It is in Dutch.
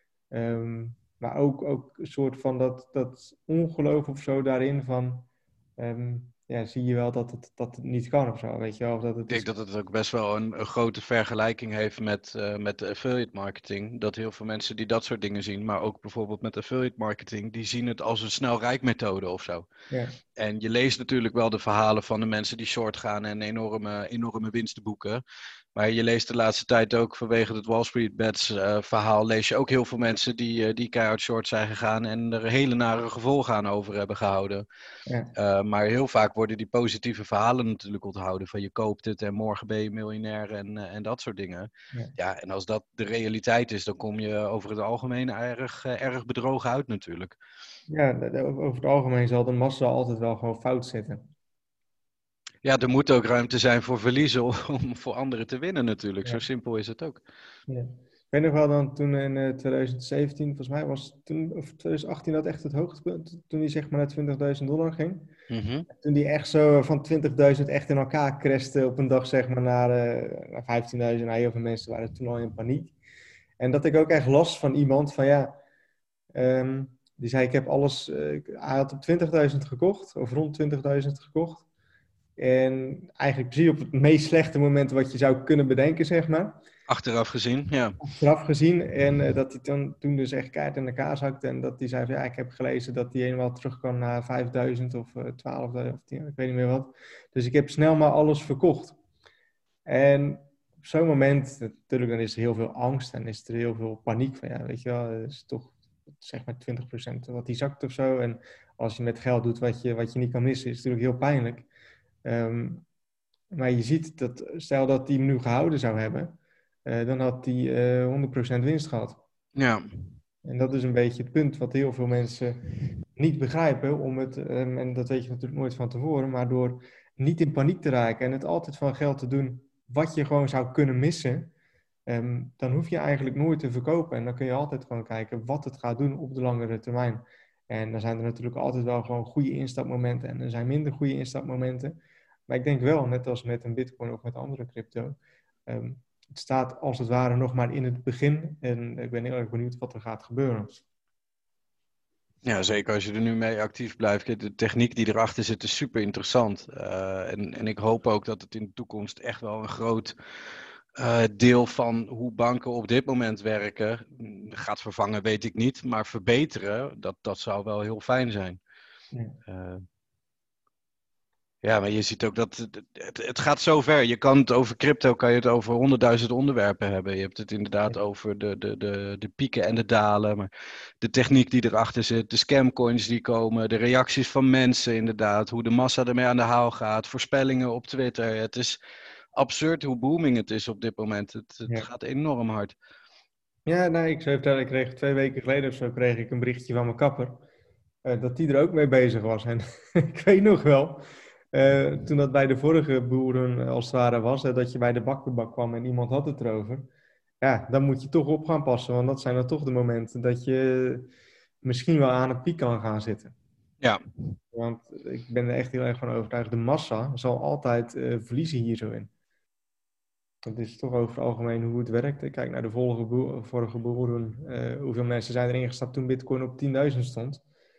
Um, maar ook, ook een soort van dat, dat ongeloof of zo daarin van... Um, ja, zie je wel dat het, dat het niet kan of zo, weet je wel. Of dat het ik denk dat het ook best wel een, een grote vergelijking heeft met, uh, met de affiliate marketing. Dat heel veel mensen die dat soort dingen zien, maar ook bijvoorbeeld met affiliate marketing, die zien het als een snel rijk methode of zo. Ja. En je leest natuurlijk wel de verhalen van de mensen die short gaan en enorme, enorme winsten boeken. Maar je leest de laatste tijd ook vanwege het Wall Street Bets uh, verhaal, lees je ook heel veel mensen die, uh, die keihard short zijn gegaan en er hele nare gevolgen aan over hebben gehouden. Ja. Uh, maar heel vaak worden die positieve verhalen natuurlijk onthouden van je koopt het en morgen ben je miljonair en, en dat soort dingen. Ja. ja, en als dat de realiteit is, dan kom je over het algemeen erg, erg bedrogen uit natuurlijk. Ja, over het algemeen zal de massa altijd wel gewoon fout zitten. Ja, er moet ook ruimte zijn voor verliezen om voor anderen te winnen natuurlijk. Ja. Zo simpel is het ook. Ja. Ik weet nog wel dan toen in uh, 2017, volgens mij was toen, of 2018 dat echt het hoogtepunt, toen hij zeg maar naar 20.000 dollar ging. Mm -hmm. Toen die echt zo van 20.000 echt in elkaar crashte op een dag zeg maar naar, uh, naar 15.000. Nou, heel veel mensen waren toen al in paniek. En dat ik ook echt last van iemand van ja, um, die zei ik heb alles, uh, hij had op 20.000 gekocht, of rond 20.000 gekocht En eigenlijk precies op het meest slechte moment wat je zou kunnen bedenken, zeg maar. Achteraf gezien, ja. Achteraf gezien. En uh, dat hij toen, toen dus echt kaart in elkaar zakte. En dat hij zei van ja, ik heb gelezen dat hij helemaal terug kan naar 5000 of uh, 12.000 of 10, ik weet niet meer wat. Dus ik heb snel maar alles verkocht. En op zo'n moment, natuurlijk dan is er heel veel angst en is er heel veel paniek. Van ja, weet je wel, het is toch zeg maar 20% wat die zakt of zo. En als je met geld doet wat je, wat je niet kan missen, is het natuurlijk heel pijnlijk. Um, maar je ziet dat, stel dat hij hem nu gehouden zou hebben, uh, dan had hij uh, 100% winst gehad. Ja. En dat is een beetje het punt wat heel veel mensen niet begrijpen. Om het, um, en dat weet je natuurlijk nooit van tevoren, maar door niet in paniek te raken en het altijd van geld te doen wat je gewoon zou kunnen missen, dan hoef je eigenlijk nooit te verkopen. En dan kun je altijd gewoon kijken wat het gaat doen op de langere termijn. En dan zijn er natuurlijk altijd wel gewoon goede instapmomenten en er zijn minder goede instapmomenten. Maar ik denk wel, net als met een bitcoin of met andere crypto, um, het staat als het ware nog maar in het begin. En ik ben heel erg benieuwd wat er gaat gebeuren. Ja, zeker als je er nu mee actief blijft. De techniek die erachter zit is super interessant. Uh, en, en ik hoop ook dat het in de toekomst echt wel een groot uh, deel van hoe banken op dit moment werken gaat vervangen, weet ik niet. Maar verbeteren, dat, dat zou wel heel fijn zijn. Ja. Uh, ja, maar je ziet ook dat het, het, het, gaat zo ver. Je kan het over crypto, kan je het over honderdduizend onderwerpen hebben. Je hebt het inderdaad over de, de, de, de pieken en de dalen. Maar de techniek die erachter zit, de scamcoins die komen, de reacties van mensen inderdaad. Hoe de massa ermee aan de haal gaat, voorspellingen op Twitter. Het is absurd hoe booming het is op dit moment. Het, het ja. gaat enorm hard. Ja, nee, ik zou vertellen, ik kreeg twee weken geleden of zo kreeg ik een berichtje van mijn kapper. Uh, dat die er ook mee bezig was. En ik weet nog wel, uh, toen dat bij de vorige boeren als het ware was, hè, dat je bij de bakkerbak kwam en iemand had het erover. Ja, dan moet je toch op gaan passen, want dat zijn dan toch de momenten dat je misschien wel aan een piek kan gaan zitten. Ja. Want ik ben er echt heel erg van overtuigd, de massa zal altijd uh, verliezen hier zo in. Dat is toch over het algemeen hoe het werkt. Ik kijk naar de vorige, boer, vorige boeren. Uh, hoeveel mensen zijn erin gestapt toen Bitcoin op 10.000 stond.